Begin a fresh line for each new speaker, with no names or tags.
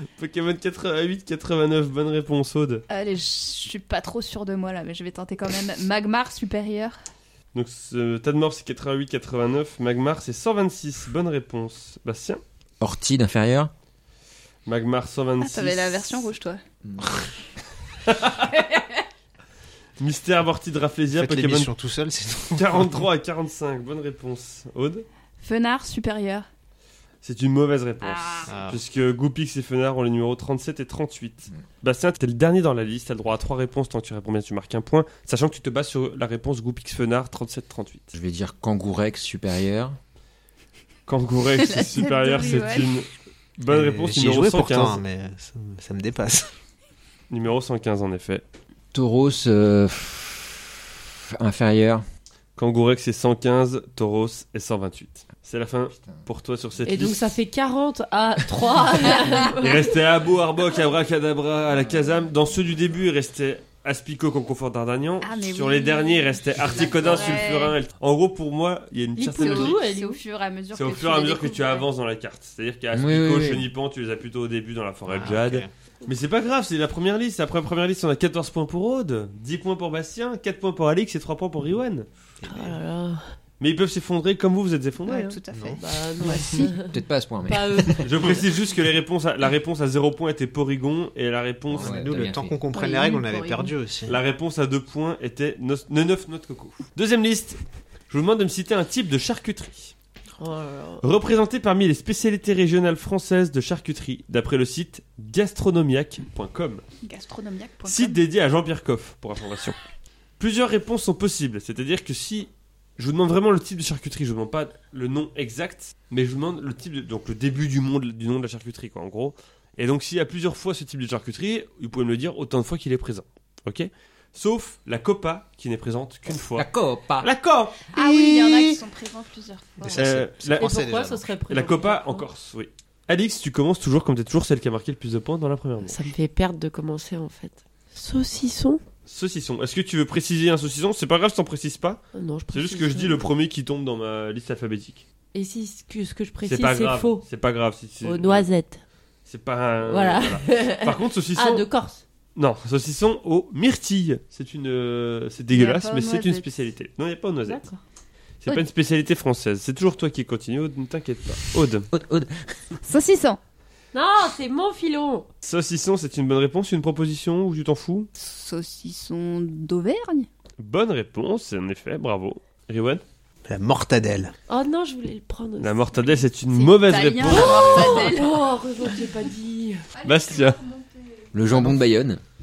Pokémon 88, 89. Bonne réponse, Aude.
Allez, je suis pas trop sûre de moi là, mais je vais tenter quand même. Magmar supérieur.
Donc ce Tadmor c'est 88, 89, Magmar c'est 126, bonne réponse. Bastien
Ortide inférieur.
Magmar 126.
Ah, t'avais la version rouge toi.
Mystère aborti de Rafflesia,
Faites
Pokémon
l'émission tout seul, c'est tout.
43 à 45, bonne réponse. Aude
Fenard supérieur.
C'est une mauvaise réponse.
Ah. Hmm.
Puisque Goupix et Fenard ont les numéros 37 et 38. Bastien, t'es le dernier dans la liste, t'as le droit à 3 réponses tant que tu réponds bien, tu marques un point. Sachant que tu te bases sur la réponse Goupix Fenard 37-38.
Je vais dire Kangourex supérieur.
Kangourex
La tête
supérieur,
de
c'est
Riwan.
une bonne
Euh,
réponse,
J'y ai
numéro
joué
115.
pourtant, mais ça, ça me dépasse.
Numéro 115 en effet.
Tauros euh, inférieur.
Kangourex c'est 115, Tauros est 128. C'est la fin pour toi sur cette
Et donc
liste.
ça fait 40 à 3.
Il restait Abo, Arbok, Abracadabra, à la Kazam. Dans ceux du début, il restait Aspico, Concofort, Dardagnan.
Ah, mais
Sur
oui.
les derniers, il restait Articotin,
forêt.
Sulfurin. et- En gros, pour moi, il y a une
Lipoutou.
certaine Ah, logique.
elle est
C'est
où
au fur et à mesure
C'est au
que
fur et à
tu les
mesure que tu
découvres.
avances dans la carte. C'est-à-dire qu'à
Oui, oui,
Aspico,
oui.
Chenipan, tu les as plutôt au début dans la forêt
Ah,
de Jade.
ok.
Mais c'est pas grave, c'est la première liste. Après la première liste, on a 14 points pour Aude, 10 points pour Bastien, 4 points pour Alix et 3 points pour Riwan. Ah
Oh là là.
Mais ils peuvent s'effondrer comme vous, vous êtes effondrés.
Ouais,
hein.
tout à fait.
Non.
Bah non,
Peut-être pas à ce point, mais.
pas eux.
Je précise juste que les réponses à- la réponse à 0 points était Porygon et la réponse,
Ouais,
Nous,
t'as
le
bien
temps
fait.
qu'on comprenne
Ouais,
les règles, on
il
avait
faut-
perdu aussi.
la réponse à 2 points était 9 noix de coco. Deuxième liste. Je vous demande de me citer un type de charcuterie.
Oh là là.
Représenté parmi les spécialités régionales françaises de charcuterie, d'après le site gastronomiac.com.
Gastronomiaque.com.
Site dédié à Jean-Pierre Coff, pour information. Plusieurs réponses sont possibles, c'est-à-dire que si je vous demande vraiment le type de charcuterie, je vous demande pas le nom exact, mais je vous demande le type de, donc le début du monde du nom de la charcuterie quoi en gros. Et donc s'il y a plusieurs fois ce type de charcuterie, vous pouvez me le dire autant de fois qu'il est présent. OK Sauf la copa qui n'est présente qu'une
La
fois.
copa.
La copa.
Ah oui, il y en a qui sont présents plusieurs fois.
Mais ça, c'est-
Euh,
c'est
la-
Et
français,
pourquoi
déjà,
ce
donc.
serait pris
La
dans
copa
plusieurs
en
fois
Corse, oui. Alix, tu commences toujours comme tu es toujours celle qui a marqué le plus de points dans la première manche.
Ça me fait perdre de commencer en fait. Saucisson
Saucisson. Est-ce que tu veux préciser un saucisson C'est pas grave, je t'en précise pas.
Ah Non, je
C'est juste
précise,
que je dis
euh,
le premier qui tombe dans ma liste alphabétique.
Et si ce que, ce que je
C'est
précise,
pas
c'est
grave.
faux.
C'est pas grave. Si Euh, tu-
Aux noisettes.
C'est pas. un-
Voilà.
Par contre, saucisson.
Ah, de Corse.
Non, saucisson aux myrtilles. C'est une. euh, C'est dégueulasse,
pas aux
mais c'est une
noisettes.
spécialité. Non, il n'y a pas aux noisettes.
D'accord.
C'est pas une spécialité française. C'est toujours toi qui continue, Aude, ne t'inquiète pas. Aude.
Aude, Aude.
Saucisson.
Non, c'est mon filon.
Saucisson, c'est une bonne réponse, une proposition ou tu t'en fous
Saucisson d'Auvergne.
Bonne réponse, en effet, bravo. Riwan
La mortadelle.
Oh non, je voulais le prendre. aussi.
La mortadelle, c'est une mauvaise
italien,
réponse.
Oh,
la mortadelle.
heureusement que j'ai pas dit.
Bastia.
Le jambon de Bayonne.